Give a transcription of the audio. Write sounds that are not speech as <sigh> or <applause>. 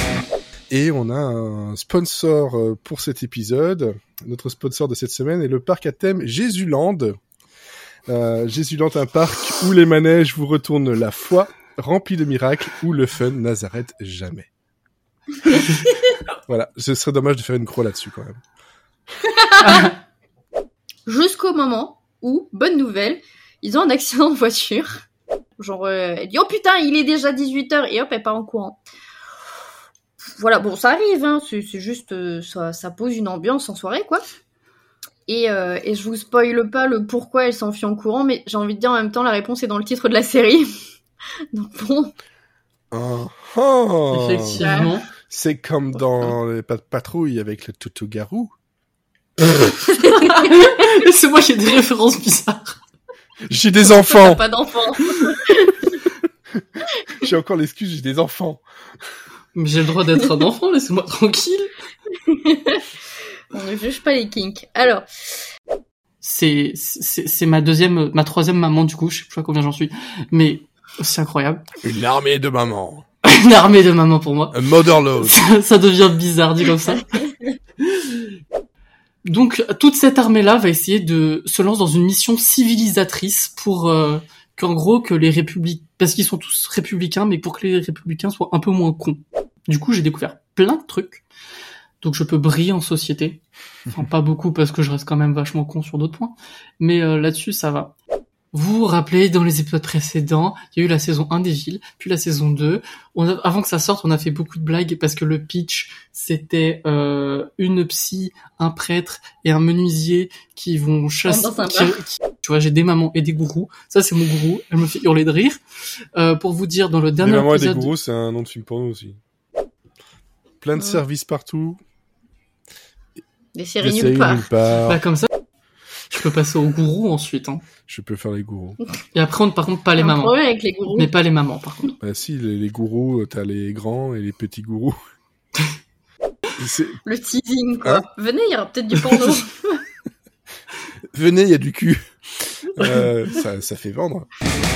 Et on a un sponsor euh, pour cet épisode. Notre sponsor de cette semaine est le parc à thème Jésuland. Euh, Jésuland, un parc où les manèges vous retournent la foi, rempli de miracles, où le fun n'arrête jamais. voilà, ce serait dommage de faire une croix là-dessus quand même. Jusqu'au moment où, bonne nouvelle, ils ont un accident de voiture. Genre, euh, elle dit, oh putain, il est déjà 18h, et hop, elle part en courant. Voilà, bon, ça arrive, hein, c'est c'est juste, euh, ça, ça pose une ambiance en soirée, quoi. Et, euh, et je vous spoile pas le pourquoi elle s'enfuit en courant, mais j'ai envie de dire en même temps, la réponse est dans le titre de la série. <laughs> Donc <laughs> bon, Ah, ah. Effectivement. C'est comme dans les pat- patrouilles avec le toutou garou. C'est moi j'ai des références bizarres. J'ai des t'as enfants. pas d'enfant. J'ai encore l'excuse, j'ai des enfants. Mais j'ai le droit d'être un enfant, laissez-moi tranquille. On ne juge pas les kinks. Alors, C'est c'est c'est ma deuxième, ma troisième maman du coup, je sais plus à combien j'en suis, mais c'est incroyable. <laughs> Une armée de mamans. Une armée de mamans pour moi. Un motherload. ça, ça devient bizarre dit comme ça. Donc toute cette armée-là va essayer de se lancer dans une mission civilisatrice pour euh, qu'en gros que les républicains, parce qu'ils sont tous républicains, mais pour que les républicains soient un peu moins cons. Du coup, j'ai découvert plein de trucs, donc je peux briller en société. Enfin, pas beaucoup parce que je reste quand même vachement con sur d'autres points, mais euh, là-dessus ça va. Vous vous rappelez, dans les épisodes précédents, il y a eu la saison 1 des villes, puis la saison 2. On a- avant que ça sorte, on a fait beaucoup de blagues parce que le pitch, c'était euh, une psy, un prêtre et un menuisier qui vont chasser. Dans un qui- qui- tu vois, j'ai des mamans et des gourous. Ça, c'est mon gourou. Elle me fait hurler de rire. Euh, pour vous dire, dans le Des dernier mamans et des épisode, gourous, c'est un nom de film porno aussi. Plein de Ouais. services partout. les Des séries nulle part. nulle part. bah, comme ça, je peux passer au gourou ensuite. Hein. Je peux faire les gourous. Et après, on ne par contre pas les Un mamans. problème avec les gourous. Mais pas les mamans, par contre. Bah si, les, les gourous, euh, t'as les grands et les petits gourous. <laughs> C'est- Le teasing, quoi. Hein Venez, il y aura peut-être du porno. Venez, il y a du <laughs> cul. Euh, ça, ça fait vendre.